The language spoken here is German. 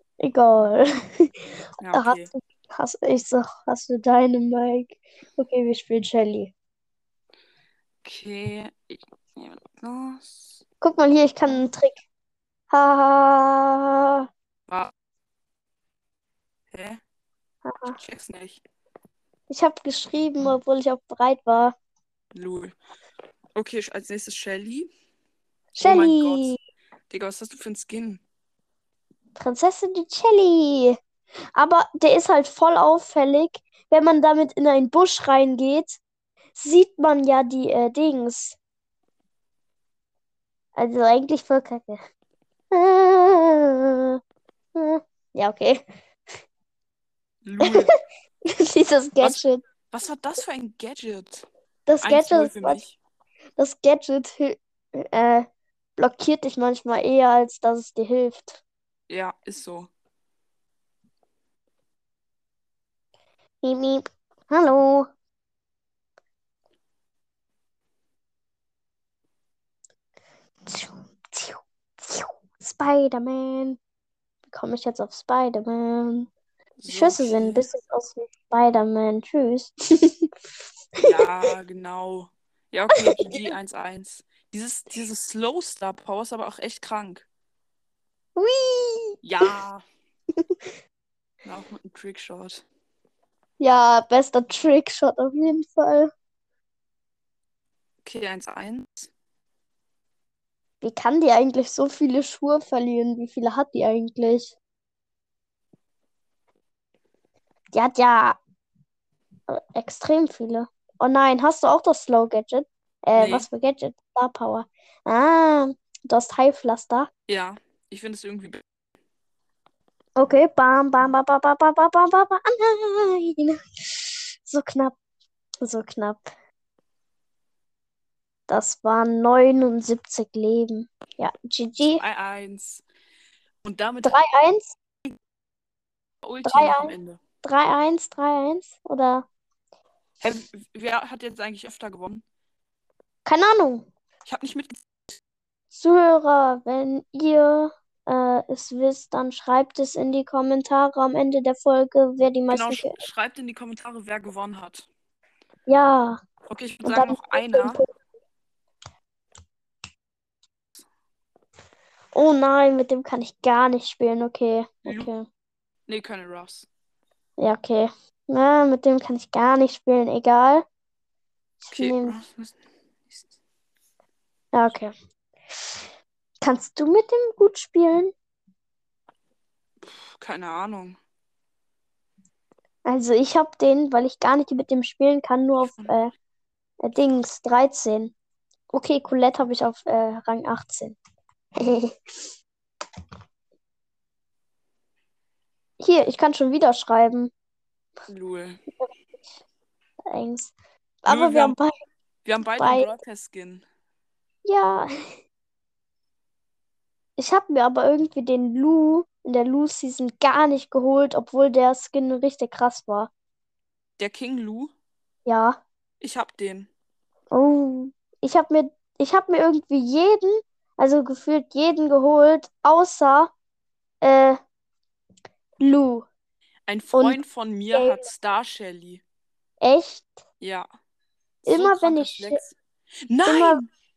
egal. Ja, okay. Hast, du- hast, ich sag, hast du deine Mike? Okay, wir spielen Shelly. Okay. Ich nehme das. Guck mal hier, ich kann einen Trick. Ha, ha, Ah. Hä? ha, Ich ha. check's nicht. Oh Ich habe geschrieben, obwohl ich auch bereit war. Lul. Okay, als nächstes Shelly. Oh mein Shelly. Digga, was hast du für ein Skin? Prinzessin die Shelly. Aber der ist halt voll auffällig. Wenn man damit in einen Busch reingeht, sieht man ja die äh, Dings. Also eigentlich voll kacke. Ah. Ah. Ja, okay. Lul. Dieses Was? Gadget. was war das für ein Gadget? Das 1-0 Gadget, für mich. das Gadget hil- äh, blockiert dich manchmal eher, als dass es dir hilft. Ja, ist so. Miep, miep. Hallo. Tschu, tschu, tschu. Spider-Man. Wie komme ich jetzt auf Spider-Man? Die So Schüsse sehen viel. ein bisschen aus wie Spider-Man. Tschüss. Ja, genau. Ja, okay, GG 1-1. Dieses, dieses Slow Star Power ist aber auch echt krank. Hui. Ja. Ja, Auch mit einem Trickshot. Ja, bester Trickshot auf jeden Fall. Okay, 1-1. Wie kann die eigentlich so viele Schuhe verlieren? Wie viele hat die eigentlich? Die hat ja äh, extrem viele. Oh nein, hast du auch das Slow Gadget? Äh, Nee. was für Gadget? Star Power. Ah, du hast Heilpflaster. Ja, ich finde es irgendwie. be- Okay, bam, bam, bam, bam, bam, bam, bam, bam, bam, bam. Ah, nein. So knapp, so knapp. Das waren 79 Leben. Ja, GG. 3-1. Und damit 3-1, Ulti drei, noch am Ende. 3-1, 3-1. Oder? Hä, w- wer hat jetzt eigentlich öfter gewonnen? Keine Ahnung. Ich habe nicht mitgezählt. Zuhörer, wenn ihr äh, es wisst, dann schreibt es in die Kommentare am Ende der Folge, wer die Genau, meisten. sch Ki- schreibt in die Kommentare, wer gewonnen hat. Ja, Okay, ich würde und sagen, noch dann. einer. Oh nein, mit dem kann ich gar nicht spielen. Okay, okay. Nee, keine Ruffs. Ja, okay. Na, mit dem kann ich gar nicht spielen, egal. Ich Okay, nehm- Ruffs müssen- Ja, okay. Kannst du mit dem gut spielen? Puh, keine Ahnung. Also ich habe den, weil ich gar nicht mit dem spielen kann, nur auf äh, äh, Dings 13. Okay, Colette habe ich auf äh, Rang 18. Hier, ich kann schon wieder schreiben. Lul. Thanks. Aber wir wir haben haben- beide. Wir haben beide Bei- einen Brawl Pass Skin. Ja. Ich habe mir aber irgendwie den Lou in der Lou Season gar nicht geholt, obwohl der Skin richtig krass war. Der King Lou. Ja. Ich hab den. Oh, ich habe mir, ich habe mir irgendwie jeden, also gefühlt jeden geholt, außer äh, Lou. Ein Freund von mir Gale. hat Star Shelly. Echt? Ja. Immer wenn kranker ich- Flex. Nein! Immer-